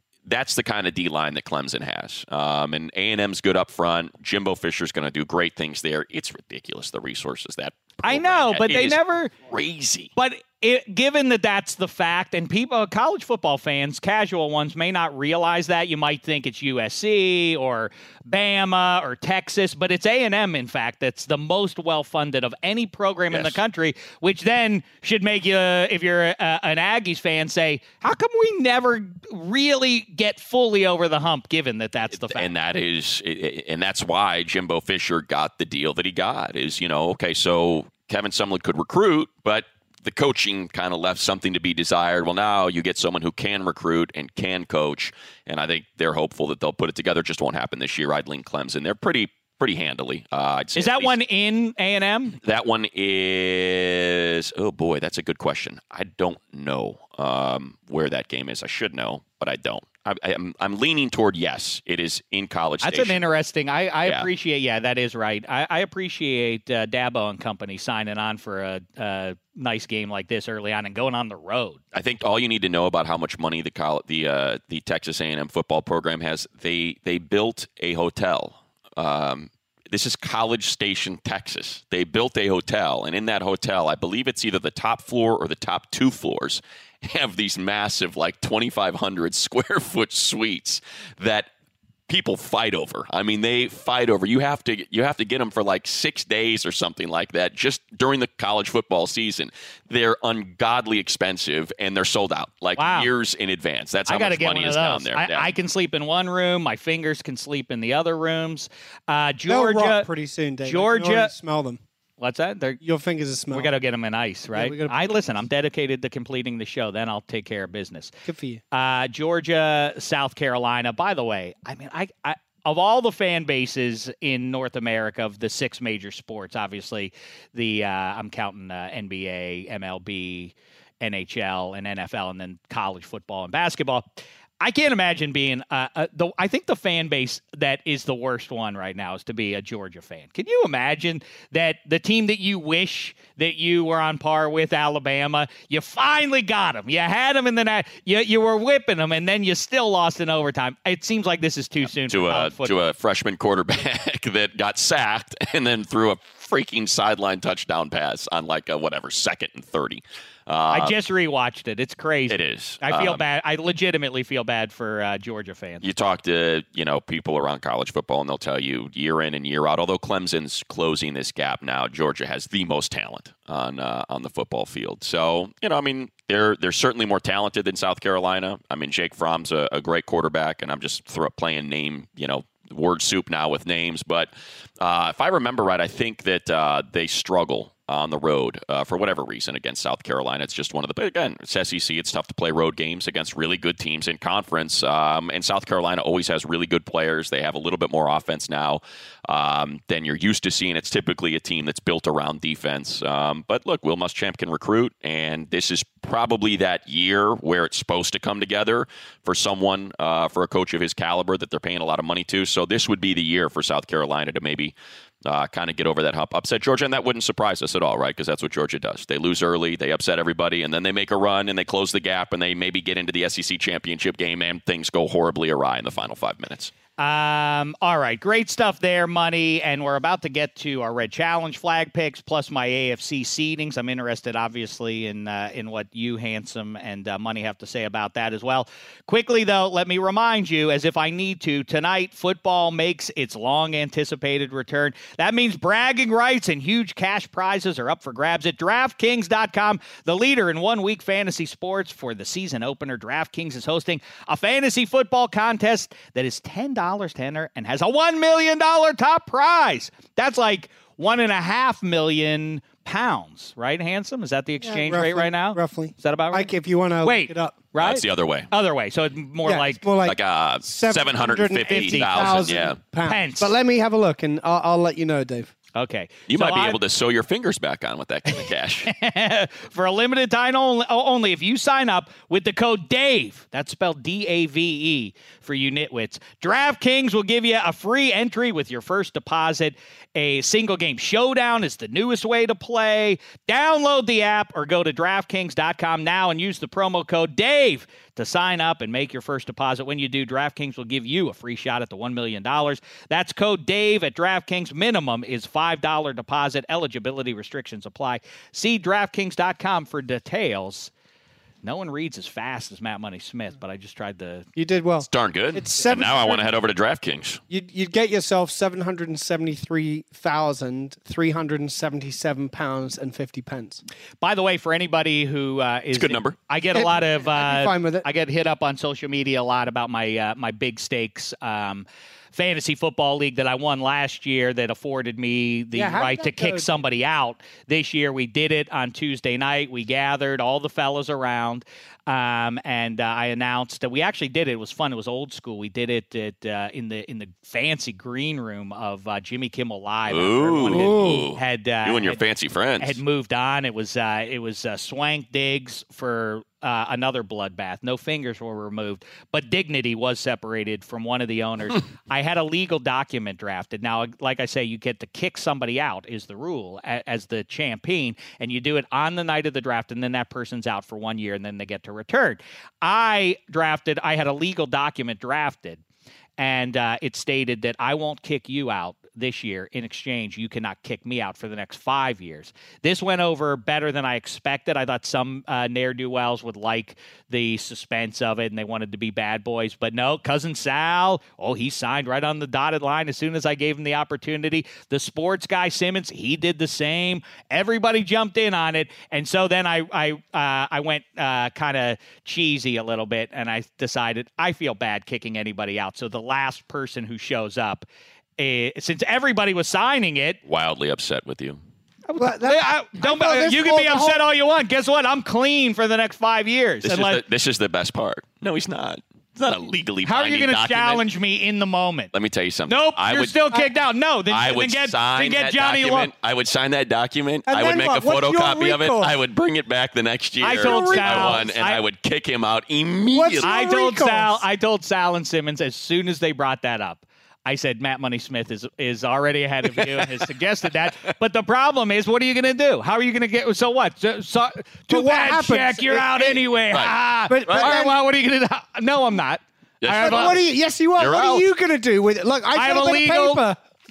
that's the kind of D line that Clemson has. Um, and A and M's good up front. Jimbo Fisher's going to do great things there. It's ridiculous the resources that I program know, had. but It they is never crazy. But it, given that that's the fact, and people, college football fans, casual ones, may not realize that. You might think it's USC or Bama or Texas, but it's A and M. In fact, that's the most well-funded of any program in the Yes. country, which then should make you, if you're a, an Aggies fan, say, "How come we never really get fully over the hump?" Given that that's the fact. and that is and that's why Jimbo Fisher got the deal that he got is you know okay so Kevin Sumlin could recruit but the coaching kind of left something to be desired. Well, now you get someone who can recruit and can coach, and I think they're hopeful that they'll put it together. It just won't happen this year. I'd lean Clemson. They're pretty pretty handily. Uh, I'd say is at that least- one in A and M? That one is oh boy, that's a good question. I don't know um, where that game is. I should know, but I don't. I, I'm I'm leaning toward yes. It is in college. That's Station. an interesting. I, I Yeah. appreciate. Yeah, that is right. I, I appreciate uh, Dabo and company signing on for a, a nice game like this early on and going on the road. I think all you need to know about how much money the coll- the uh, the Texas A&M football program has they they built a hotel. Um, this is College Station, Texas. They built a hotel, and in that hotel, I believe it's either the top floor or the top two floors have these massive, like 2,500 square foot suites that people fight over. I mean, they fight over. You have to you have to get them for like six days or something like that, just during the college football season. They're ungodly expensive and they're sold out like Wow. years in advance. That's how I got to much get money one of is those. down there. I, Yeah. I can sleep in one room. My fingers can sleep in the other rooms. Uh, They'll Georgia. rot pretty soon, Dave. I can Georgia- already smell them. What's that? They're, Your fingers are smelling. we got to get them in ice, right? we gotta- I listen. I'm dedicated to completing the show. Then I'll take care of business. Good for you. uh, Georgia, South Carolina. By the way, I mean, I, I of all the fan bases in North America of the six major sports, obviously the uh, I'm counting uh, NBA, MLB, NHL, and NFL, and then college football and basketball. I can't imagine being. Uh, uh, the, I think the fan base that is the worst one right now is to be a Georgia fan. Can you imagine that the team that you wish that you were on par with, Alabama, you finally got them. You had them in the night. You you were whipping them, and then you still lost in overtime. It seems like this is too soon to for a college to football. a freshman quarterback that got sacked and then threw a freaking sideline touchdown pass on like a whatever second and thirty. Uh, I just rewatched it. It's crazy. it is. I feel Um, bad. I legitimately feel bad for uh, Georgia fans. You talk to you know people around college football, and they'll tell you year in and year out. Although Clemson's closing this gap now, Georgia has the most talent on uh, on the football field. So you know, I mean, they're they're certainly more talented than South Carolina. I mean, Jake Fromm's a, a great quarterback, and I'm just throw, playing name you know word soup now with names. But uh, if I remember right, I think that uh, they struggle on the road uh, for whatever reason against South Carolina. It's just one of the but again, it's SEC. It's tough to play road games against really good teams in conference. Um, and South Carolina always has really good players. They have a little bit more offense now um, than you're used to seeing. It's typically a team that's built around defense. Um, but look, Will Muschamp can recruit, and this is probably that year where it's supposed to come together for someone uh, for a coach of his caliber that they're paying a lot of money to. So this would be the year for South Carolina to maybe uh, kind of get over that hump, upset Georgia, and that wouldn't surprise us at all, right? Because that's what Georgia does. They lose early, they upset everybody, and then they make a run and they close the gap, and they maybe get into the SEC championship game, and things go horribly awry in the final five minutes. Um, all right, great stuff there, money, and we're about to get to our red challenge flag picks plus my AFC seedings. I'm interested, obviously, in uh, in what you, handsome, and uh, money have to say about that as well. Quickly though, let me remind you, as if I need to, tonight football makes its long anticipated return. That means bragging rights and huge cash prizes are up for grabs at DraftKings.com, the leader in one week fantasy sports for the season opener. DraftKings is hosting a fantasy football contest that is $10 to enter and has a $1 million top prize. That's like one and a half million pounds, right, handsome? Is that the exchange roughly, rate right now? roughly. Is that about right? Like if you want to Wait, look it up. right? That's the other way. other way. So it's more Yeah, like it's more Like uh, 750,000. Yeah. pounds. Pence. But let me have a look, and I'll, I'll let you know, Dave. okay. You So might be I- able to sew your fingers back on with that kind of cash. for a limited time only, only if you sign up with the code DAVE. That's spelled D A V E for you nitwits. DraftKings will give you a free entry with your first deposit. A single game showdown is the newest way to play. Download the app or go to DraftKings.com now and use the promo code DAVE to sign up and make your first deposit. When you do, DraftKings will give you a free shot at the $1 million. That's code DAVE at DraftKings. Minimum is $5 deposit. Eligibility restrictions apply. See DraftKings.com for details. No one reads as fast as Matt Money Smith, but I just tried to. You did well. Darn good. It's and now I 700 want to head over to DraftKings. You'd, you'd get yourself seven hundred and seventy-three thousand three hundred and seventy-seven pounds and fifty pence. By the way, for anybody who uh, is a good number. I get a lot of. Uh, fine with it. I get hit up on social media a lot about my uh, my big stakes um, fantasy football league that I won last year that afforded me the Yeah, how did right to that kick go? somebody out. This year we did it on Tuesday night. We gathered all the fellas around, um, and uh, I announced that we actually did it. It was fun. It was old school. We did it at, uh, in the in the fancy green room of uh, Jimmy Kimmel Live. Everyone had- Ooh. Had uh, You and your had- fancy friends. had moved on. It was uh, it was uh, Swank Diggs for uh, another bloodbath. No fingers were removed, but dignity was separated from one of the owners. I had a legal document drafted. Now, like I say, you get to kick somebody out is the rule a- as the champion, and you do it on the night of the draft, and then that person's out for one year, and then they get to return. I drafted. I had a legal document drafted and uh, it stated that I won't kick you out this year. In exchange, you cannot kick me out for the next five years. This went over better than I expected. I thought some uh, ne'er do wells would like the suspense of it and they wanted to be bad boys, but no. Cousin Sal, oh, he signed right on the dotted line as soon as I gave him the opportunity. The sports guy Simmons, he did the same. Everybody jumped in on it, and so then I I uh, I went uh, kind of cheesy a little bit, and I decided I feel bad kicking anybody out. So the last person who shows up, eh, since everybody was signing it, Wildly upset with you. Well, eh, that- I- don't, thought eh, this you can be whole- the upset whole- all you want. Guess what? I'm clean for the next five years. This, And is like- the, this is the best part. No, he's not. It's not a legally How are you going to challenge me in the moment? Let me tell you something. Nope, I you're would, still kicked out. No, then, I then would get, sign then get that Johnny Lo- document. I would sign that document. And I would then make what? a What's your photocopy of it. recourse? I would bring it back the next year. I told if Sal- I won, and I- I, would kick him out immediately. your I told recalls. Sal. I told Sal and Simmons as soon as they brought that up. I said Matt Money Smith is is already ahead of you and has suggested that. But the problem is, what are you going to do? How are you going to get? So what? So, so, too what bad, happens? Shaq. You're It- out anyway. Right. Ah. But- but All right, then- well, what are you going to do? No, I'm not. Yes, I you have are. a- What are you? Yes, you are. You're what out. are you going to do with it? Look, I, I got have a a bit of legal- paper.